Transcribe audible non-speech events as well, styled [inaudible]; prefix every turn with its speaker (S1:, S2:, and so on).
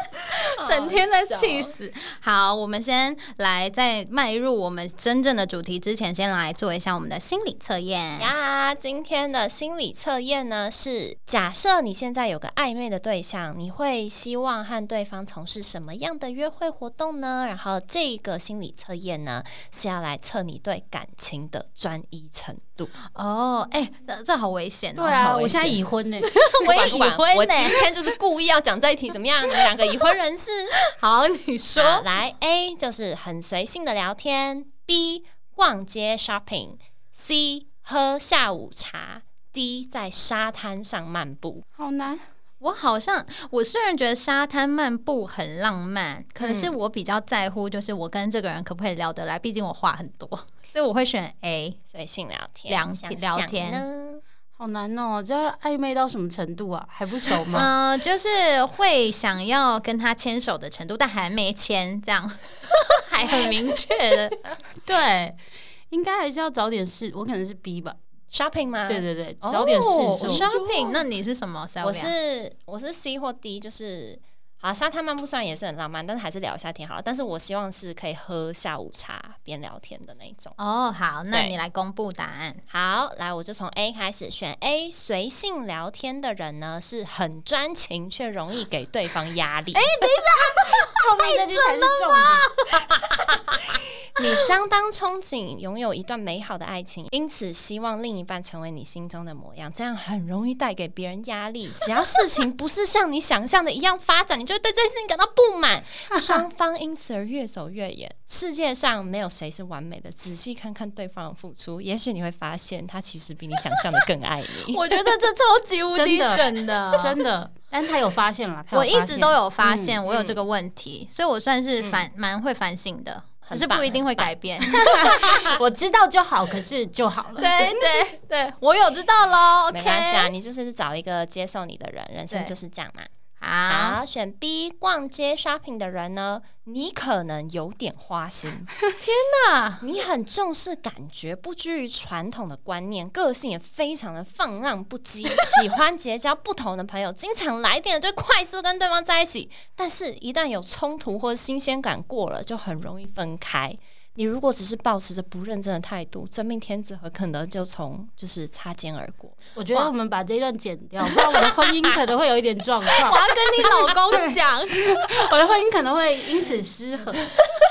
S1: 整天在气
S2: 死。
S1: 死。好，我们先来在迈入我们真正的主题之前，先来做一下我们的心理测验。
S2: 呀，今天的心理测验呢是：假设你现在有个暧昧的对象，你会希望和对方从事什么样的约会活动呢？然后这个心理测验呢是要来测你对感情的专一程度。
S1: 哦，哎、这这好危险、哦。
S3: 对啊，
S2: 好危
S3: 我现在
S2: 险
S3: 已
S2: [laughs]
S3: 婚呢、
S1: 我也
S2: 不
S1: 已
S2: 管不管我
S1: 婚呢、
S2: 今天就是故意要讲这一题，怎么样？你们两个已婚人士， [laughs]
S1: 好，你说。
S2: 好来 A 就是很随性的聊天，B 逛街 shopping，C 喝下午茶，D 在沙滩上漫步。
S3: 好难。
S1: 我好像，我虽然觉得沙滩漫步很浪漫，可是我比较在乎就是我跟这个人可不可以聊得来，毕竟我话很多， [laughs] 所以我会选 A。
S2: 随性聊天，
S1: 聊
S2: 想
S1: 聊
S2: 想
S1: 天
S2: 呢。
S3: 好难哦、这要暧昧到什么程度啊？还不熟吗？
S1: 嗯、就是会想要跟他牵手的程度，但还没牵，这样 [laughs] 还很明确的。
S3: 对，应该还是要早点试。我可能是 B 吧。
S2: shopping 吗？
S3: 对对对，
S1: 嗯
S2: 哦
S3: 早点试
S2: 我
S3: 试。
S1: shopping，那你是什么？
S2: 我
S1: Sylvia？
S2: 是我是 C 或 D，就是好沙滩漫步虽然也是很浪漫，但是还是聊一下天好了。但是我希望是可以喝下午茶边聊天的那一种。
S1: 哦，好，那
S2: 对
S1: 你来公布答案。
S2: 好，来我就从 A 开始选 A，随性聊天的人呢是很专情却容易给对方压力。哎、
S3: 后面这句才是重点。啊
S2: 你相当憧憬拥有一段美好的爱情，因此希望另一半成为你心中的模样，这样很容易带给别人压力。只要事情不是像你想象的一样发展，你就会对这件事情感到
S1: [laughs]
S2: 不满，双方因此而越走越远。世界上没有谁是完美的，仔细看看对方的付出，也许你会发现他其实比你想象的更爱你。
S1: [laughs] 我觉得这超级无敌
S3: 真的
S1: 准的，
S3: 真的，但他有发现了，他有
S1: 我一
S3: 发
S1: 直
S3: 现
S1: 都有发现
S2: 嗯
S1: 我有这个问题，所以我算是反蛮会反省的，只
S2: 很
S1: 是
S2: 棒
S1: 不一定会改变。
S3: 我知道就好，可是就好
S1: [laughs]
S3: 了。
S1: 对对对，我有知道喽。
S2: 没关系啊，
S1: OK，
S2: 你就是找一个接受你的人，人生
S1: 对
S2: 就是这样嘛。
S1: 好，
S2: 好，啊选 B 逛街 shopping 的人呢，你可能有点花心，
S1: 那
S2: 你很重视感觉，不拘于传统的观念，个性也非常的放浪不羁，喜欢结交不同的朋友，经常来电就快速跟对方在一起，但是一旦有冲突或新鲜感过了，就很容易分开。你如果只是保持着不认真的态度，真命天子和可能就从就是擦肩而过。
S3: 我觉得我们把这一段剪掉，不然我的婚姻可能会有一点状
S1: 我
S3: 况，
S1: 要跟你老公 [laughs] 讲，
S3: 我的婚姻可能会因此失衡。